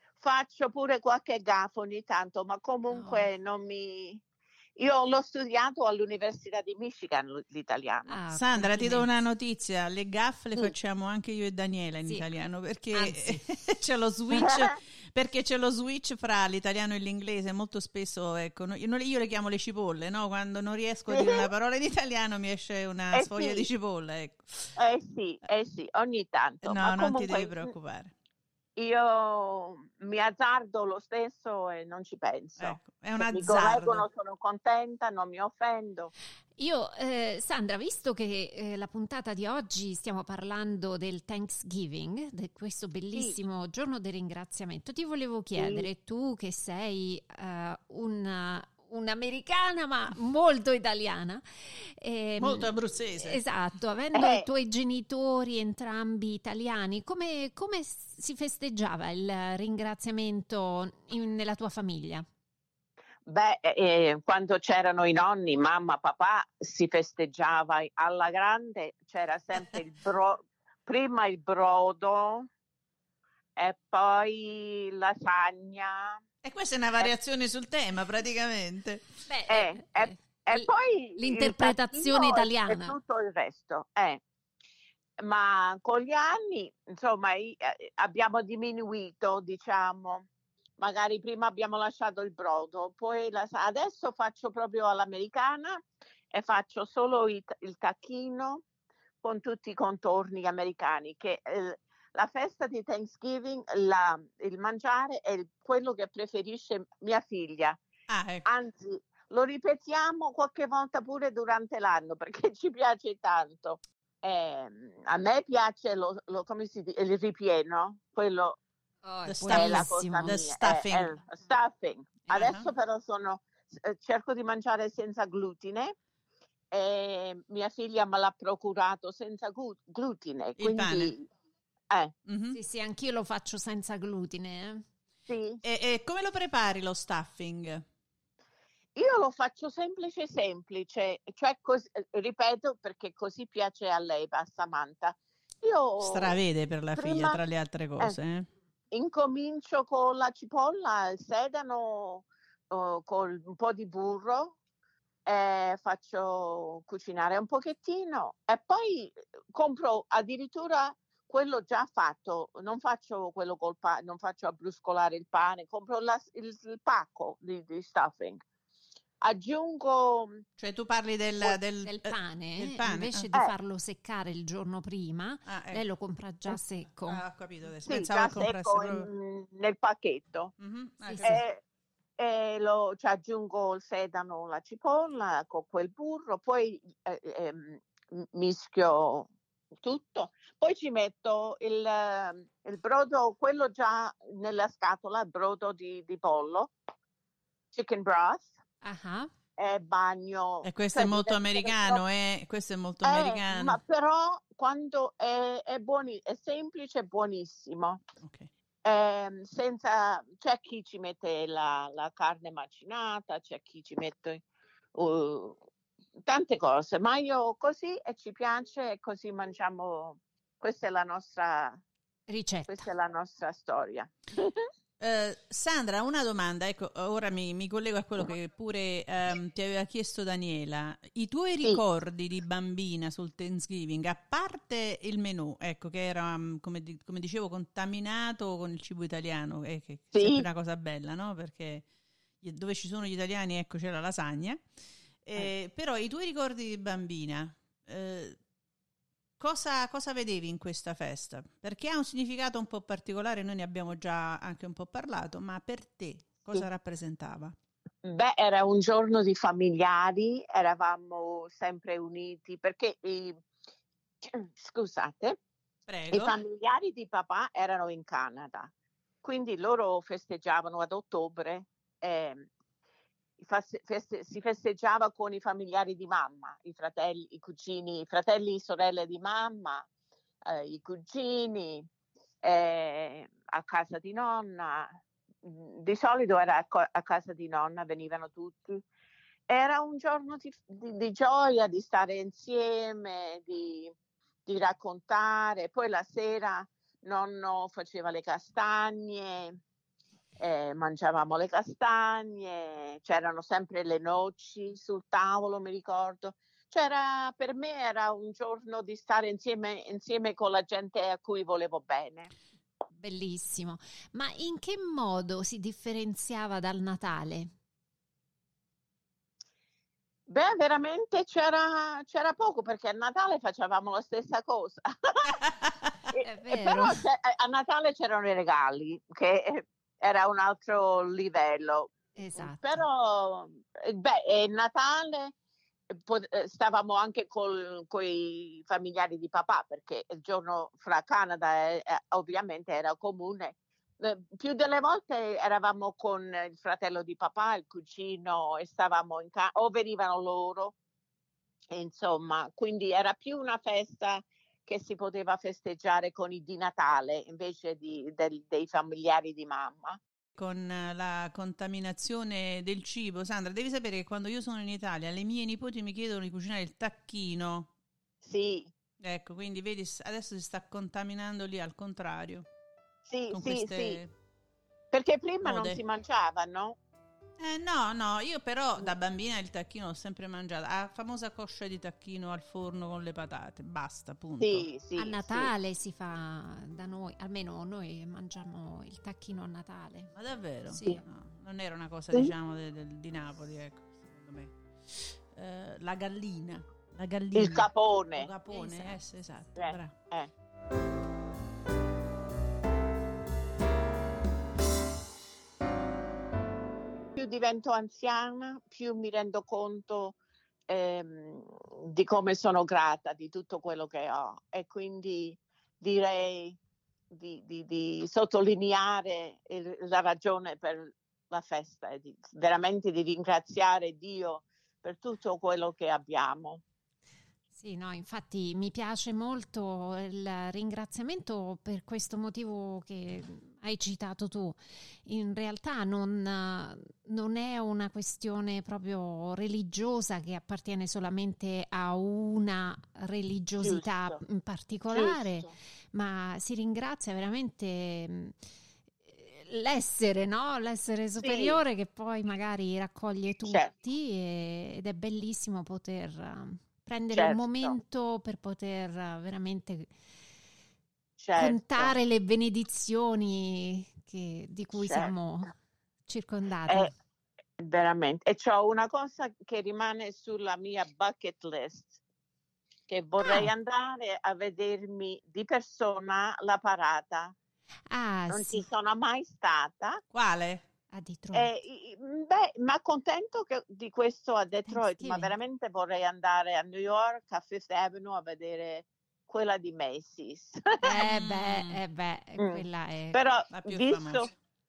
Faccio pure qualche gaffo ogni tanto, ma comunque non mi... Io l'ho studiato all'Università di Michigan l'italiano. Ah, Sandra, ti do una notizia, le gaffe le Sì. facciamo anche io e Daniela in Sì. italiano perché Anzi. c'è lo switch perché c'è lo switch fra l'italiano e l'inglese, molto spesso ecco, io, io le chiamo le cipolle, no? Quando non riesco a dire una parola in italiano mi esce una Eh sfoglia sì. di cipolla, ecco. Eh sì, eh sì, ogni tanto. No, ma non ti comunque devi preoccupare. Io mi azzardo lo stesso e non ci penso. Ecco, è un Se mi azzardo. correggono sono contenta, non mi offendo. Io, eh, Sandra, visto che eh, la puntata di oggi stiamo parlando del Thanksgiving, di questo bellissimo giorno del ringraziamento, ti volevo chiedere, tu che sei eh, una, un'americana ma molto italiana, ehm, Molto abruzzese. Esatto, avendo Eh. i tuoi genitori entrambi italiani, come, come si festeggiava il ringraziamento in- nella tua famiglia? Beh, eh, quando c'erano i nonni, mamma, papà, si festeggiava alla grande, c'era sempre il bro- prima il brodo e poi lasagna E questa è una variazione sul tema, praticamente. Beh, Eh, eh, E l- poi il l'interpretazione e- italiana. E tutto il resto. eh. Ma con gli anni, insomma, i- eh, abbiamo diminuito, diciamo. Magari prima abbiamo lasciato il brodo, poi la- adesso faccio proprio all'americana e faccio solo il, il tacchino con tutti i contorni americani, che eh, la festa di Thanksgiving, la- il mangiare è il- quello che preferisce mia figlia. Ah, ecco. Anzi, lo ripetiamo qualche volta pure durante l'anno perché ci piace tanto. Ehm, a me piace lo, lo- come si dice, il ripieno, quello Oh, The è stuffing. The stuffing. è stuffing. Adesso però sono, eh, cerco di mangiare senza glutine e mia figlia me l'ha procurato senza glu- glutine. Il pane. Quindi, eh, Mhm. Sì, sì, anch'io lo faccio senza glutine. eh. sì. E, e come lo prepari lo stuffing? Io lo faccio semplice semplice, cioè cos- eh, ripeto perché così piace a lei, a Samantha. Io Stravede per la figlia, prima- tra le altre cose. eh. incomincio con la cipolla, il sedano, eh, con un po' di burro, eh, faccio cucinare un pochettino e poi compro addirittura quello già fatto, non faccio quello col pane, non faccio abbruscolare il pane, compro la- il, il pacco di, di stuffing. Aggiungo Cioè tu parli del, del, Del eh, pane, del pane, invece ah. di Eh. farlo seccare il giorno prima, Ah, ecco. lei lo compra già secco. Ah, ho capito adesso. sì, Pensavo già secco proprio... in- nel pacchetto. Mhm, ah, Sì, sì. E, e lo, ci aggiungo il sedano, la cipolla con quel burro, poi eh, ehm, mischio tutto, poi ci metto il, eh, il brodo, quello già nella scatola, il brodo di, di pollo, chicken broth, Ah, e bagno. E questo cioè è molto americano, eh? Questo è molto Eh, americano. ma però quando è, è, buoni- è semplice, è buonissimo. Ok. Ehm, senza c'è chi ci mette la, la carne macinata, c'è chi ci mette uh, tante cose, ma io così e ci piace e così mangiamo. Questa è la nostra, ricetta. questa è la nostra storia. Eh, Sandra, una domanda, ecco, ora mi, mi collego a quello che pure ehm, ti aveva chiesto Daniela. I tuoi Sì. ricordi di bambina sul Thanksgiving, a parte il menù, ecco, che era, mm, come, come dicevo, contaminato con il cibo italiano, eh, che è Sì. sempre una cosa bella, no? Perché dove ci sono gli italiani, ecco, c'è la lasagna. Eh, Però i tuoi ricordi di bambina, eh, cosa, cosa vedevi in questa festa? Perché ha un significato un po' particolare, noi ne abbiamo già anche un po' parlato, ma per te cosa Sì. rappresentava? Beh, era un giorno di familiari, eravamo sempre uniti perché i, scusate, i Prego. familiari di papà erano in Canada, quindi loro festeggiavano ad ottobre, i feste- si festeggiava con i familiari di mamma, i fratelli, i cugini, i fratelli e sorelle di mamma, eh, i cugini, eh, a casa di nonna. Mm, Di solito era a, co- a casa di nonna, venivano tutti. Era un giorno di, di- di gioia, di stare insieme, di, di raccontare. Poi la sera nonno faceva le castagne, eh, mangiavamo le castagne, c'erano sempre le noci sul tavolo, mi ricordo. C'era, per me era un giorno di stare insieme, insieme con la gente a cui volevo bene. Bellissimo. Ma in che modo si differenziava dal Natale? Beh, veramente c'era, c'era poco perché a Natale facevamo la stessa cosa. E- però a Natale c'erano i regali, che era un altro livello. Esatto. Però, eh, beh, e Natale eh, eh, stavamo anche con i familiari di papà, perché il giorno fra Canada ovviamente era comune. Eh, più delle volte eravamo con il fratello di papà, il cugino, e stavamo in casa, o venivano loro, insomma, quindi era più una festa che si poteva festeggiare con i di Natale invece di- del- dei familiari di mamma. Con la contaminazione del cibo, Sandra, devi sapere che quando io sono in Italia, le mie nipoti mi chiedono di cucinare il tacchino. Sì, Ecco, quindi vedi, adesso si sta contaminando lì al contrario. sì, sì, queste... sì. Perché prima Mode. non si mangiava, no? Eh, no, no, io però da bambina il tacchino l'ho sempre mangiato. La famosa coscia di tacchino al forno con le patate, basta, punto. Sì, sì. a sì. Natale si fa da noi, almeno noi mangiamo il tacchino a Natale. Ma davvero? Sì. No, non era una cosa, Sì. diciamo, de- del- di Napoli, ecco, secondo me. Eh, la gallina. La gallina. Il capone. Il capone, Esatto. eh, sì, esatto. Eh. Divento anziana, più mi rendo conto ehm, di come sono grata di tutto quello che ho e quindi direi di, di- di sottolineare il- la ragione per la festa e di, veramente di ringraziare Dio per tutto quello che abbiamo. Sì, no, infatti mi piace molto il ringraziamento per questo motivo che hai citato tu. In realtà non, non è una questione proprio religiosa che appartiene solamente a una religiosità Giusto. in particolare, Giusto. ma si ringrazia veramente l'essere, no? L'essere superiore che poi magari raccoglie tutti Certo. ed è bellissimo poter prendere un Certo. momento per poter eh, veramente Certo. contare le benedizioni che- di cui Certo. siamo circondati. Eh, veramente. E c'ho una cosa che rimane sulla mia bucket list, che vorrei Ah. andare a vedermi di persona la parata. ah, Non sì, ci sono mai stata. Quale? A Detroit. E, i- beh, ma contento che- di questo a Detroit, ma veramente vorrei andare a New York, a Fifth Avenue, a vedere quella di Macy's. Eh Mm. beh, eh beh, Mm. quella è... Però La più visto, famosa.